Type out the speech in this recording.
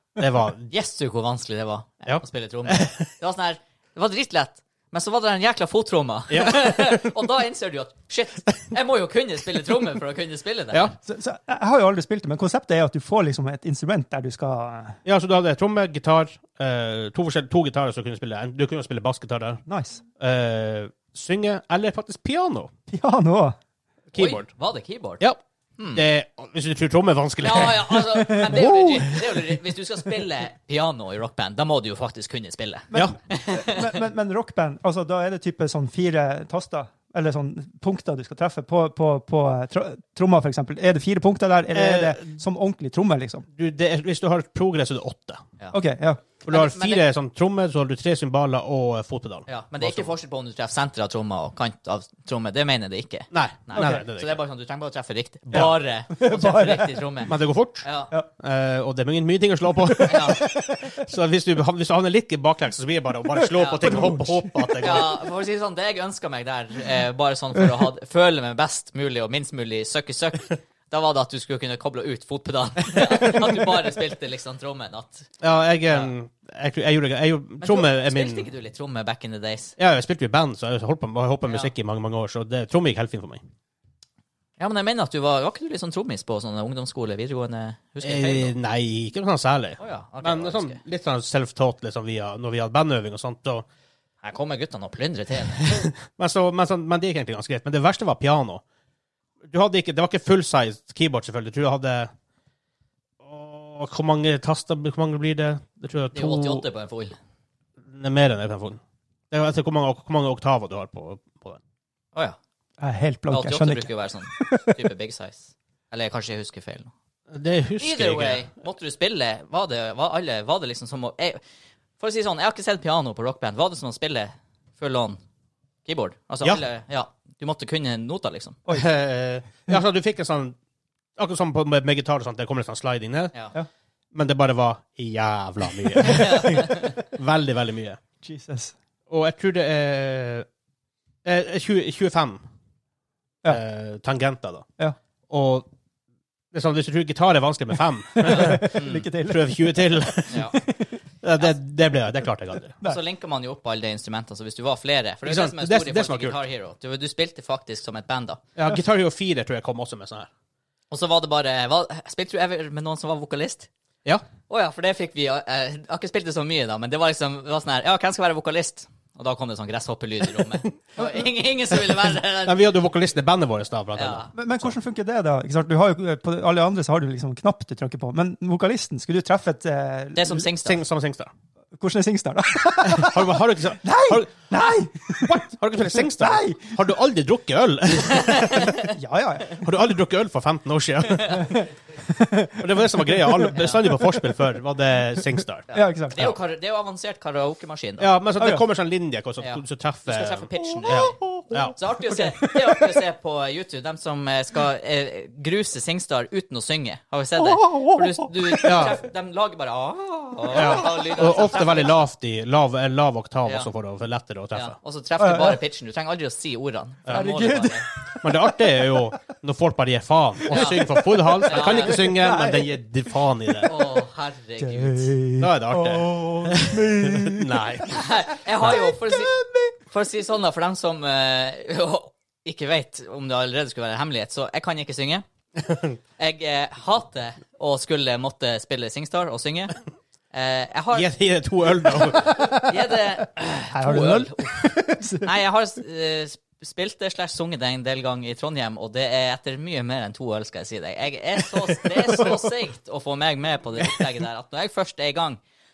Det var Gjestu hvor vanskelig det var Ja. å spille tromme. Det var sånn her, det var dritlett, men så var det den jækla fottromma. Ja. og da innser du at shit, jeg må jo kunne spille tromme for å kunne spille det. Ja, Så, så jeg jeg har jo aldri spilt det, men konseptet er at du får liksom et instrument der du skal eh, ja så du hadde tromme, gitar, eh, to, forskjell- to gitarer som kunne spille. Du kunne jo spille bassgitar der. Nice. Eh, synge, eller faktisk piano. Piano òg. Keyboard. Oi, var det keyboard? Ja. Det, hvis du tror tromme er vanskelig. Hmm. Ja, ja, altså, men det er jo legit. Det er jo legit. Hvis du skal spille piano i rockband, da må du jo faktisk kunne spille. Ja. Men, men, men rockband, altså da er det type sånn fire taster, eller sånn punkter du skal treffe på, på, på eh, tr- tromma, for eksempel. Er det fire punkter der, eller er Eh, det som ordentlig tromme, liksom? Du, det, er- hvis du har progress, så er det åtte. OK, ja. For du har Men- men fire sånn, trommer, så har du tre cymbaler og eh, fotpedal. Ja, men det er ikke forskjell på om du treffer senter av tromma og kant av tromme. Det mener jeg det ikke. Nei, nei, Nei, nei, det er så det det ikke. er bare sånn, du trenger bare å treffe riktig. Bare å treffe Bare. riktig tromme. Men det går fort, Ja. eh, og det er mye, mye ting å slå på. Ja. Så hvis du, hvis du havner litt i baklengs, så blir det bare å bare slå på ting og håpe, håpe at det ja, går. for å si det sånn, det jeg ønska meg der, eh, bare sånn for å ha, føle meg best mulig og minst mulig søkk-søkk, da var det at du skulle kunne koble ut fotpedalen. at du bare spilte liksom trommen. At, Ja, jeg, eh, jeg, tror- jeg gjorde jeg, gjorde- Men Tromme tro- er min Spilte ikke du litt tromme back in the days? Ja, jeg spilte jo i band, så jeg holdt på, har holdt på med Ja. musikk i mange mange år, så det, tromme gikk helt fint for meg. Ja, men jeg mener at du var Var ikke du litt sånn trommis på sånn ungdomsskole, videregående? Husker jeg Eh, feil? da? nei, ikke noe sånn særlig. Å ja, ok, Men da sånn, husker jeg. litt sånn self-taught liksom, via, når vi hadde bandøving og sånt. Og, Her kommer guttene og plyndrer til. men, så, men, sånn, men det gikk egentlig ganske greit. Men det verste var piano. Du hadde ikke, det var ikke full-size keyboard, selvfølgelig. Jeg tror jeg hadde Åh, Hvor mange taster hvor mange blir det? Jeg tror Det jeg er jo har to 88 på en foil. Det er mer enn jeg kan få den. Det er etter hvor mange, hvor mange oktaver du har på, på den. Å ja. Jeg er helt blank, jeg 88 skjønner ikke. bruker jo å være sånn type big size. Eller kanskje jeg husker feil nå. Det husker Either jeg way, ikke. måtte du spille? Var det, var alle, var det liksom som å jeg, For å si det sånn, jeg har ikke sett piano på rockband. Var det som å spille full on keyboard? Altså, Ja. Alle, ja. Du måtte kunne nota, liksom. Eh, ja, så du fikk en sånn Akkurat som på- med, med gitar, og sånt, det kommer en sånn sliding ned. Ja. Ja. Men det bare var jævla mye. veldig, veldig mye. Jesus. Og jeg tror det er eh, 20, 25 Ja. eh, tangenter, da. Ja. Og det er sånn, hvis du tror gitar er vanskelig med fem, Mm. Lykke til. prøv 20 til. Ja. det, det, det, ble, det klarte jeg aldri. Og så linker man jo opp alle de instrumentene, så hvis du var flere For det er Ikke jo det som sant? er Det- stor det i forhold til som er Guitar Hero. Du, du spilte faktisk som et band, da. Ja, Gitar Hero 4 tror jeg kom også med sånn her. Og så var det bare hva- Spilte du ever med noen som var vokalist? Ja. Å ja, for det fikk vi eh, Jeg har ikke spilt det så mye, da, men det var liksom det var sånn her Ja, hvem skal være vokalist? Og da kom det sånn gresshoppelyd i rommet. Og ingen, ingen som ville være Nei, vi hadde jo vokalisten i bandet vårt da, blant Ja. annet. Men, men hvordan funker det, da? Ikke sant? Du har jo, eh, på alle andre så har du liksom en knapp du trykker på. Men vokalisten, skulle du treffe et eh, Det er som Singstar. Sing, samme Singstar. Hvordan er Singstar, da? Har, du- har du ikke så- Har, Nei! what? Har du ikke spilt Singstar? Nei! Har du aldri drukket øl? Ja, ja. ja. Har du aldri drukket øl for 15 år siden? Og det var det som var greia. Alle bestandig på forspill før var det Singstar. ja ikke sant? Det er jo, kar- det er jo avansert karaokemaskin. da. Ja, men så Ah, det ja. kommer sånn linje hvor så, Ja. så Du skal treffe treffer pitchen. Ja. Ja. Så artig å se, det er artig å se på YouTube, dem som eh, skal eh, gruse Singstar uten å synge. Har vi sett det? For du, du, Ja. treffer- de lager bare ah, Ja. og lyder Og som ofte veldig lavt i lav, en lav oktav Ja. også for å for lettere å sånn. Ja, treffe. og så treffer Ja, ja. du bare pitchen. Du trenger aldri å si ordene. for da må du Herregud. bare- Men det artige er jo når folk bare gir faen og Ja. synger for full hals. De Ja. kan ikke synge, men de gir de faen i det. Å, herregud. Da er det artig. artig. Nei. Jeg har jo, for å si, for å si sånn da, for dem som eh, ikke vet om det allerede skulle være hemmelighet, så jeg kan ikke synge. Jeg eh, hater å skulle måtte spille Singstar og synge. Eh, jeg har Gi gi det to øl, da. Gi det Her har du null. Nei, jeg har eh, sp- spilt det slash sunget det en del ganger i Trondheim, og det er etter mye mer enn to øl, skal jeg si deg. Jeg er så, det er så seigt å få meg med på det opplegget der at når jeg først er i gang,